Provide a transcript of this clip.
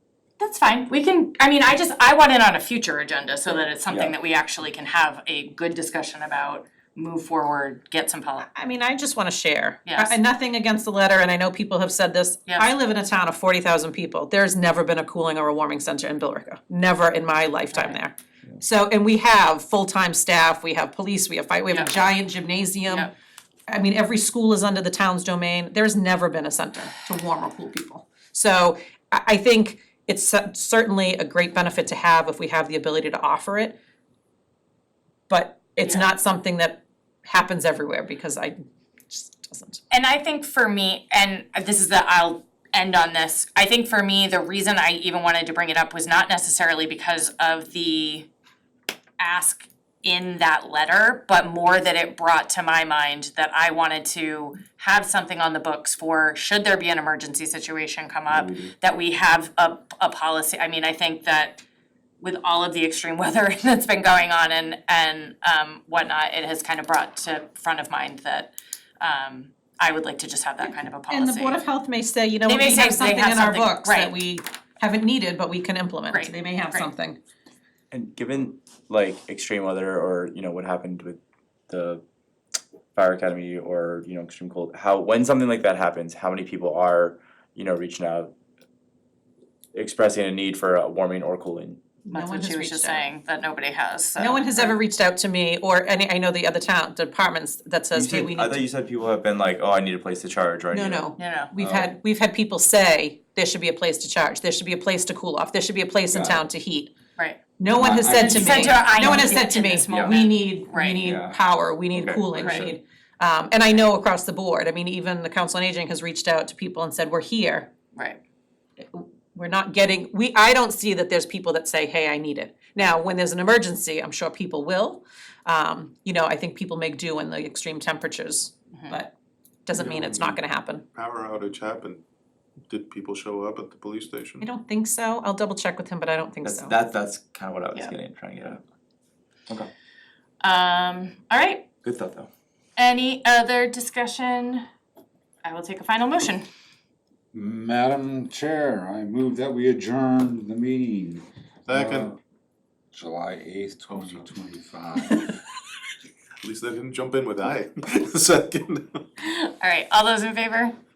That's fine, we can, I mean, I just, I want it on a future agenda so that it's something Yeah. that we actually can have a good discussion about, move forward, get some pol- I mean, I just wanna share. Yes. I- And nothing against the letter, and I know people have said this. Yes. I live in a town of forty thousand people. There's never been a cooling or a warming center in Billerica, never in my lifetime there. So, and we have full-time staff, we have police, we have fire, we have a Yeah. giant gymnasium. Yeah. I mean, every school is under the town's domain. There's never been a center to warm or cool people. So I, I think it's cer- certainly a great benefit to have if we have the ability to offer it. But it's Yeah. not something that happens everywhere because I just doesn't. And I think for me, and this is the, I'll end on this, I think for me, the reason I even wanted to bring it up was not necessarily because of the ask in that letter, but more that it brought to my mind that I wanted to have something on the books for, should there be an emergency situation come up, that we have a, a policy, I mean, I think that with all of the extreme weather that's been going on and, and, um, whatnot, it has kind of brought to front of mind that, um, I would like to just have that kind of a policy. And the Board of Health may say, you know, They we may say have they something have in our something, books that right. we haven't needed, but we can implement. Right, They may have right. something. And given like extreme weather or, you know, what happened with the fire academy or, you know, extreme cold, how, when something like that happens, how many people are, you know, reaching out, expressing a need for uh, warming or cooling? No That's one what she has was reached just out. saying, that nobody has, so. No one has ever reached out to me or any, I know the other town departments that says, hey, we need I thought to. you said people have been like, oh, I need a place to charge or I need. No, a-" No, no, no, we've Oh. had, we've had people say, there should be a place to charge, there should be a place to cool off, there should be a place in Got it. town to heat. right, No one has I- said to You me, said to her, "I no one need has it said to in me, this moment." we need, we Right. need Yeah. power, we need Okay, cooling, we sure. need. Um, and I know across the board, I mean, even the Council on Aging has reached out to people and said, we're here, right, we're not getting, we, I don't see that there's people that say, hey, I need it. Now, when there's an emergency, I'm sure people will. Um, you know, I think people make do in the extreme temperatures, but doesn't mean it's not gonna happen. Power outage happened, did people show up at the police station? I don't think so. I'll double check with him, but I don't think That's, so. that's, that's kind of what I was Yeah. getting, trying to get at. Okay, um, all right, good thought though. any other discussion? I will take a final motion. Madam Chair, I move that we adjourn the meeting. Second, of July eighth, twenty twenty-five. at least I didn't jump in with I, second. All right, all those in favor?